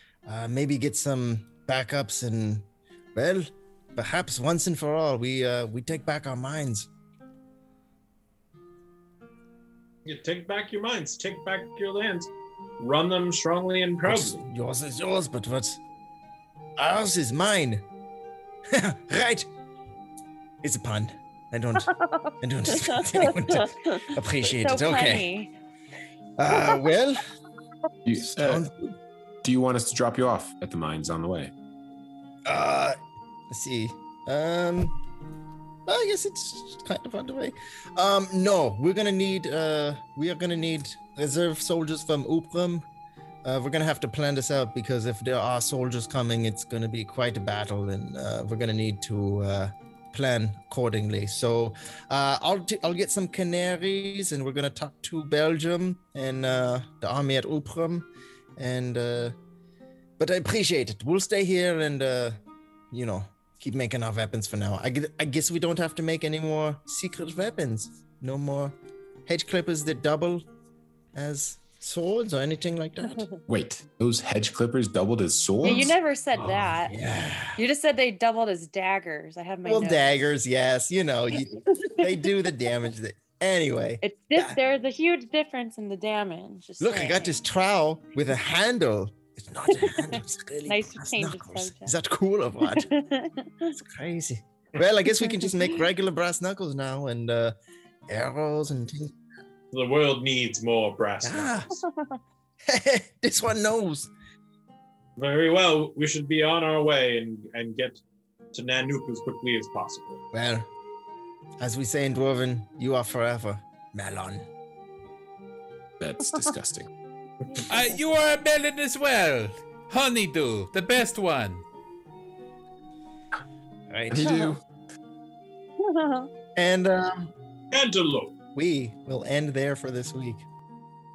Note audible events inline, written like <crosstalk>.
uh, maybe get some backups. And well, perhaps once and for all, we uh, we take back our minds. You take back your minds, take back your lands, run them strongly and What's- proudly. Yours is yours, but what's ours is mine. <laughs> right? It's a pun. I don't. I don't <laughs> expect anyone to appreciate so it. Okay. funny. Uh, well, You- uh, sounds- do you want us to drop you off at the mines on the way? uh, let's see. Um, I guess it's kind of underway. Um, no, we're gonna need. Uh, we are gonna need reserve soldiers from Uprum. Uh, we're gonna have to plan this out because if there are soldiers coming, it's gonna be quite a battle, and uh, we're gonna need to uh, plan accordingly. So uh, I'll t- I'll get some canaries, and we're gonna talk to Belgium and uh, the army at Uprum, and uh, but I appreciate it. We'll stay here and uh, you know keep making our weapons for now. I gu- I guess we don't have to make any more secret weapons. No more hedge clippers that double as swords or anything like that. Wait, those hedge clippers doubled as swords? Yeah, you never said Oh, that. Yeah. You just said they doubled as daggers. I have my Well, notes. daggers, yes. You know, you, <laughs> they do the damage. That, anyway, It's this. There's a huge difference in the damage. just look, I got saying. this trowel with a handle. It's not a handle. It's <laughs> really Nice to brass change the knuckles. subject. Is that cool or what? <laughs> It's crazy. Well, I guess we can just make regular brass knuckles now and uh, arrows and things. <laughs> The world needs more brass. Ah. this one knows. Very well, we should be on our way and, and get to Nanook as quickly as possible. Well, as we say in Dwarven, you are forever. Melon. <laughs> That's disgusting. uh, you are a melon as well. Honeydew, the best one. Right. you do? And um, Antelope. we will end there for this week.